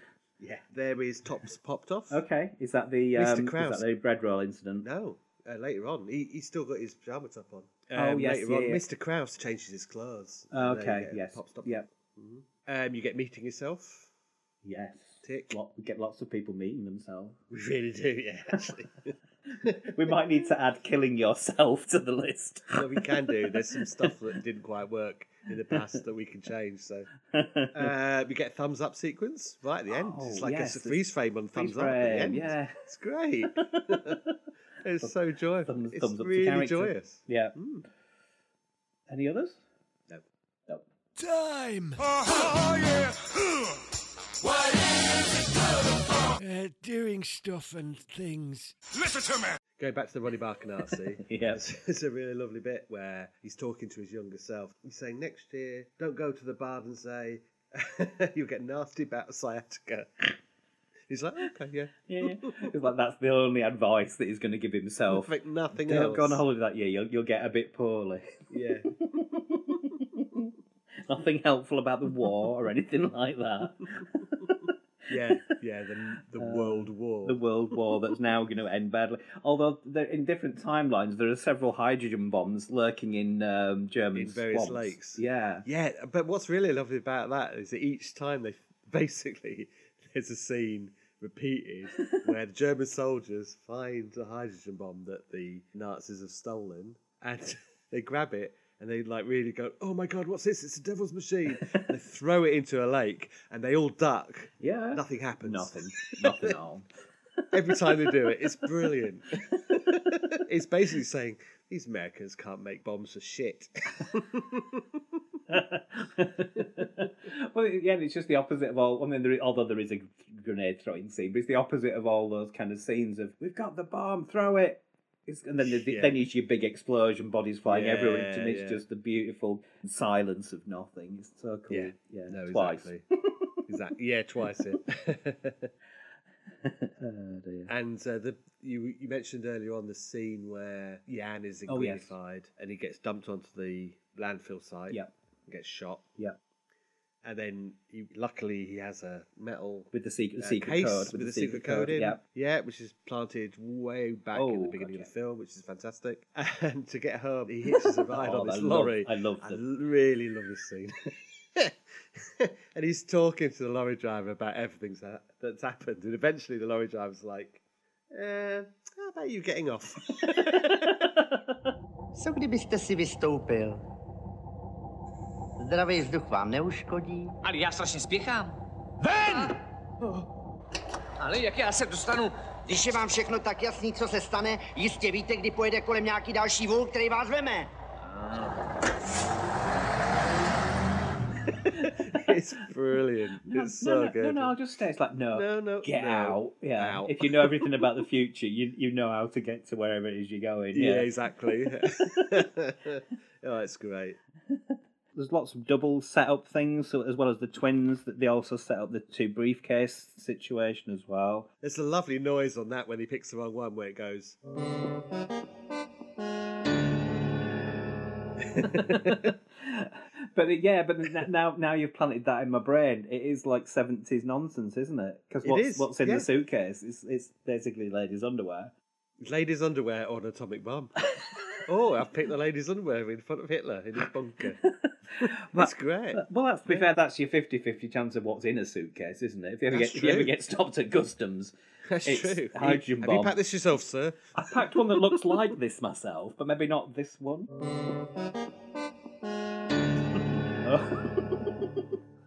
Yeah. There is tops popped off. Okay, is that the Mr. um, is Krause. that the bread roll incident? No, uh, later on, he, he's still got his pajama top on. Um, Oh, yes, later yeah, on, yeah. Oh, Mr. Krause changes his clothes. and they Okay, get yes, popped up. yep, Um, you get meeting yourself. yes. Tick. Lot, we get lots of people meeting themselves. We really do, yeah. Actually, we might need to add killing yourself to the list. well, we can do. There's some stuff that didn't quite work in the past that we can change. So uh, we get a thumbs up sequence right at the end. Oh, it's like yes, a the freeze frame on thumbs Freeze up at the frame, end. yeah. it's great. it's so joyful. Thumbs- it's thumbs up to really character. joyous. Yeah. Mm. Any others? Time! Uh, doing stuff and things. Going back to the Ronnie Barker RC. Yes. It's a really lovely bit where he's talking to his younger self. He's saying, Next year, don't go to the bard and say, You'll get nasty about sciatica. He's like, Okay, yeah. Yeah, yeah. It's like that's the only advice that he's going to give himself. Like nothing Don't else. go on holiday that year. You'll, you'll get a bit poorly. Yeah. Nothing helpful about the war or anything like that. Yeah. Yeah. The, the World War. Uh, The world war that's now going to end badly. Although there, in different timelines, there are several hydrogen bombs lurking in um, German In various swamps. lakes. Yeah. Yeah. But what's really lovely about that is that each time they basically, there's a scene repeated where the German soldiers find a hydrogen bomb that the Nazis have stolen and they grab it and they like really go, oh my God, what's this? It's the devil's machine. And they throw it into a lake and they all duck. Yeah. Nothing happens. Nothing. Nothing at all. Every time they do it, it's brilliant. it's basically saying, these Americans can't make bombs for shit. well, yeah, it's just the opposite of all. I mean, there, although there is a grenade throwing scene, but it's the opposite of all those kind of scenes of "We've got the bomb, throw it," it's, and then the, Yeah. then it's your big explosion, bodies flying Yeah, everywhere, and it's yeah. just the beautiful silence of nothing. It's so cool. Yeah. twice. exactly. Yeah, twice. Yeah. Oh, dear. And uh, the you you mentioned earlier on the scene where Jan is Oh, yes. ingridified and he gets dumped onto the landfill site. Yep. and Gets shot. Yep. And then he, luckily he has a metal With the secret, uh, secret case code, with, the, secret, code, in. Yeah. Yeah, which is planted way back in the Oh, beginning God, of the film, which is fantastic. And to get home, he hitches a ride Oh, on this I love- lorry. I love I the- l- really love this scene. and he's talking to the lorry driver about everything that, that's happened. And eventually the lorry driver's like, eh, how about you getting off? Co kdybyste si vystoupil? Zdravý vzduch vám neuškodí? Ale já strašně spěchám. Ven! Ale jak já se dostanu? Když je vám všechno tak jasný, co se stane, jistě víte, kdy pojede kolem nějaký další vůl, který vás veme. it's brilliant. It's no, so no, good. No, no, I'll just stay. It's like no, No, no, get no, out. Yeah, out. if you know everything about the future, you you know how to get to wherever it is you're going. Yeah, Yeah, exactly. oh, it's great. there's lots of double setup things, so as well as the twins, that they also set up the two briefcase situation as well. There's a lovely noise on that when he picks the wrong one where it goes. But it- yeah, but n- now now you've planted that in my brain. It is like seventies nonsense, isn't it? Because It what's is, what's in yeah. the suitcase? It's it's basically ladies' underwear. Ladies' underwear or an atomic bomb. oh, I've picked the ladies' underwear in front of Hitler in his bunker. That's great. Well, that's, to be fair, that's your 50-50 chance of what's in a suitcase, isn't it? If you ever, That's get, if you ever true. get stopped at customs, That's it's true. hydrogen Have bomb. you packed this yourself, sir? I packed one that looks like this myself, but maybe not this one.